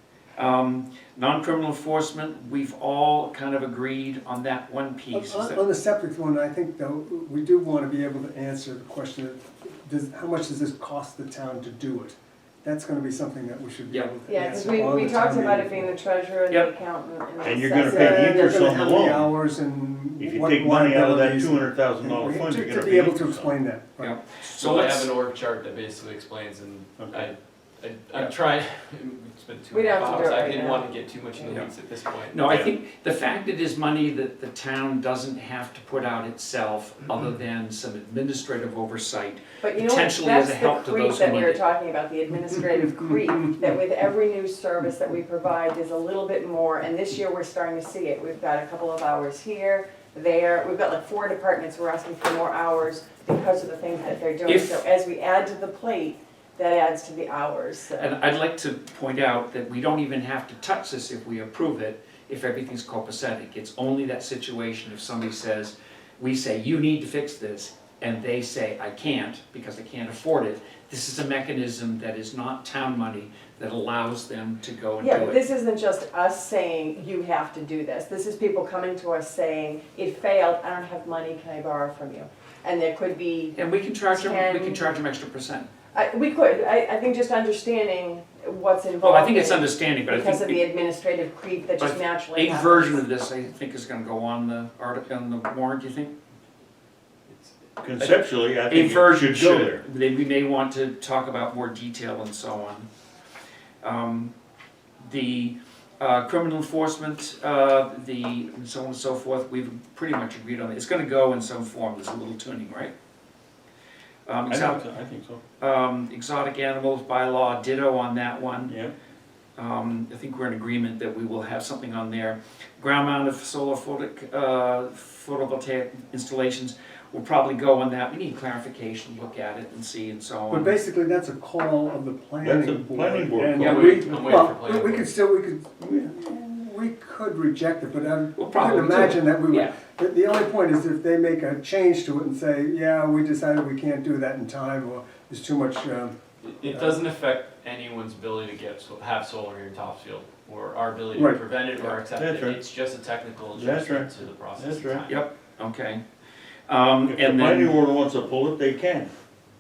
Um, non-criminal enforcement, we've all kind of agreed on that one On- piece. is On that- on the septic one, I think though, we do want to be able to answer the question, of, does, how much does this cost the town to do it? That's going to be something that we should be Yeah. able to Yeah, 'cause answer we, on we the talked town about meeting it being floor. the treasurer and the Yep. accountant and the And you're gonna assessor. pay Yeah, they're interest uh, gonna on the have the loan. hours and If you what take money out of that liabilities two and- hundred thousand dollar and fund, to- you're gonna To pay. be able to interest on it. explain that, right. Yeah. So So I have let's, an org chart that basically explains and I, Okay. I, Yeah. I'm trying, it's been two We and a don't half have to do it hours, I right didn't now. wanna get too much in the Yeah. weeds at this point. no, I Yeah. think the fact it is money that the town doesn't have to put out itself, Mm-hmm. other than some administrative oversight. But you know what, potentially as that's a help to the creep those who that we need were it. talking about, the administrative creep, that with every new service that we provide, there's a little bit more, and this year we're starting to see it. We've got a couple of hours here, there, we've got like four departments, we're asking for more hours because of the things that they're doing. If- So as we add to the plate, that adds to the hours, so. And I'd like to point out that we don't even have to touch this if we approve it, if everything's copacetic. It's only that situation if somebody says, we say, you need to fix this, and they say, I can't, because I can't afford it. This is a mechanism that is not town money that allows them to go and Yeah, but do it. this isn't just us saying, you have to do this. This is people coming to us saying, it failed, I don't have money, can I borrow from you? And there could be, And we can charge them, we can Ten- charge them extra percent. I, we could, I, I think just understanding what's involved. Well, I think it's in- understanding, but I Because of the think administrative creep that just But naturally a happens. version of this, I think, is gonna go on the article, on the warrant, do you think? It's- Conceptually, I A think it version should go there. should, then we may want to talk about more detail and so on. Um, The uh, criminal enforcement, uh, the, and so on and so forth, we've pretty much agreed on it. It's gonna go in some form, there's a little tuning, right? Um, I exo- think so, I think so, um, Exotic animals bylaw, ditto on that one. yeah. Um, I think we're in agreement that we will have something on there. Ground mounted solar photic, uh, photovoltaic installations, we'll probably go on that, we need clarification, look at it and see and so But on. basically, that's a call of the That's a planning board. planning board and call. I'm we- waiting- I'm waiting for well, planning we- We board. could still, we could, we we could reject it, but I We'll can probably do it. imagine that we would. Yeah. The, the only point is if they make a change to it and say, yeah, we decided we can't do that in time, or there's too much, um, It- It doesn't affect anyone's ability to get, so- have solar here in Topsfield, or our ability to Right. prevent it or accept That's it. right. It's just a technical That's adjustment to the process. That's and right. time. Yep, okay. Um, If the and planning then board wants to pull it, they can.